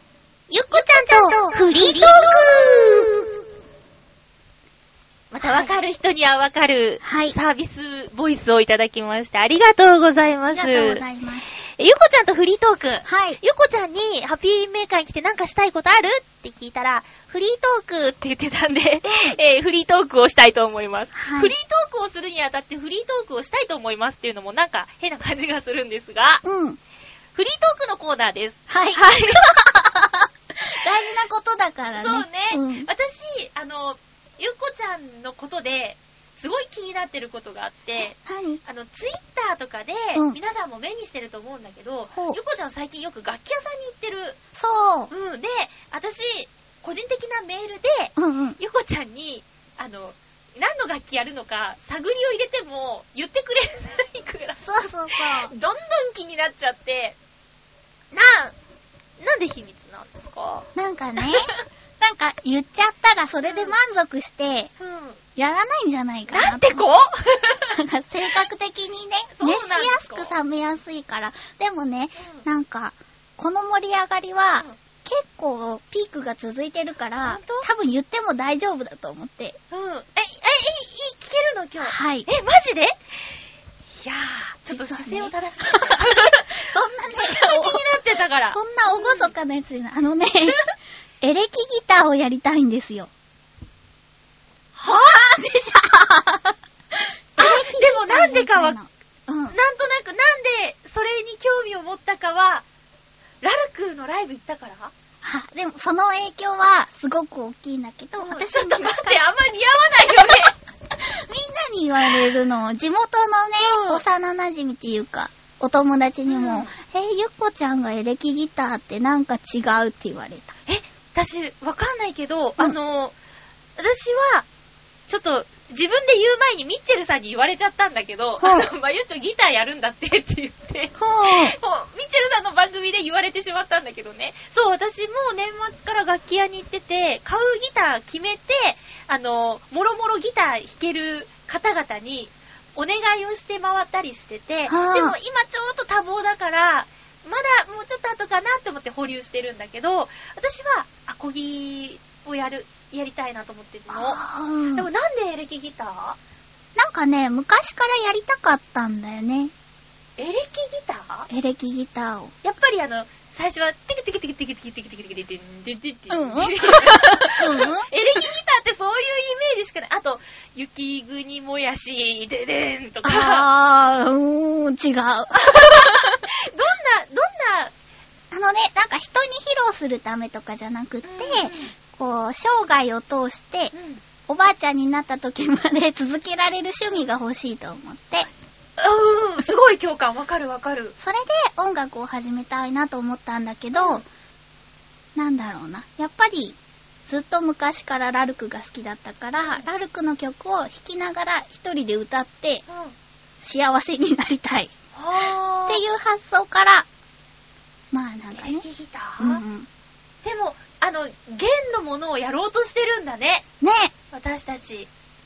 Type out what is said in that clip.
ゆっこちゃんとフリートークまたわかる人にはわかる、はいサービスボイスをいただきまして、ありがとうございあまりす。がとうございます。えゆこちゃんとフリートーク。はい。ゆこちゃんに、ハッピーメーカーに来てなんかしたいことあるって聞いたら、フリートークって言ってたんで、 えーフリートークをしたいと思います、はいフリートークをするにあたってフリートークをしたいと思いますっていうのもなんか変な感じがするんですが、うん。フリートークのコーナーです。はい。 はい。大事なことだからね。そうね、うん私、あの、ゆっこちゃんのことで、すごい気になってることがあって、何あの、ツイッターとかで、うん皆さんも目にしてると思うんだけど、ほうゆっこちゃん最近よく楽器屋さんに行ってる。そうん、で、私、個人的なメールで、う。うんうん。ゆこちゃんに、あの、何の楽器やるのか、探りを入れても、言ってくれないから、そうそうそう。どんどん気になっちゃって、なん、なんで秘密なんですかなん かね、なんか言っちゃったらそれで満足して、うん。やらないんじゃないかな。なんてこ なんか性格的にね、そうなんで熱すしかやすく冷めやすいから。でもね、なんか、この盛り上がりは、結構ピークが続いてるから本当、多分言っても大丈夫だと思って。うん。うん。え、え、え、い聞けるの今日。はい。え、マ ジでいやー、ちょっと姿勢を正しく。そんなね、気 になってたから。そんなおごそかなやつじゃない。あ のね、エレキギターをやりたいんですよ。はぁでしあ、でもなんでかは、なんとょうん。なく、なんでそれに興味を持ったかは、ラルクのライブ行ったからは、でもその影響はすごく大きいんだけど、うん私ちょっと昔待っからて、あんま似合わないよね。みんなに言われるの。地元のうんね、幼馴染っていうか、お友達にうんも、えー、ゆっこちゃんがエレキギターってなんか違うって言われた。え、私、わかんないけど、うんあの、私は、ちょっと、自分で言う前にミッチェルさんに言われちゃったんだけど、はいあの、まゆっちょギターやるんだってって言って、ほう。もう、ミッチェルさんの番組で言われてしまったんだけどね。そう、私もう年末から楽器屋に行ってて、買うギター決めて、あの、もろもろギター弾ける方々にお願いをして回ったりしてて、ではもあ今ちょっと多忙だから、まだもうちょっと後かなって思って保留してるんだけど、私はアコギをやる、やりたいなと思ってるの。あーうんでもなんでエレキギターなんかね、昔からやりたかったんだよね。エレキギターエレキギターを。やっぱりあの、最初は、テキテキテキテキテキテキテキテキテキテキテキうんうんエレキギターってそういうイメージしかない。あと、雪国もやし、ででんとか、あー、うーん、違う。あどんな、どんな、のね、なんか人に披露するためとかじゃなくって、こう、生涯を通してう、ん、おばあちゃんになった時まで続けられる趣味が欲しいと思って、うん、うん、すごい共感、わかるわかる。それで音楽を始めたいなと思ったんだけど、なんだろうな。やっぱり、ずっと昔からラルクが好きだったから、ラルクの曲を弾きながら一人で歌って うん。幸せになりたい。はっていう発想から、まあなんかエレね。キギタうんうーん、でも、あの、弦のものをやろうとしてるんだね。ね私たち。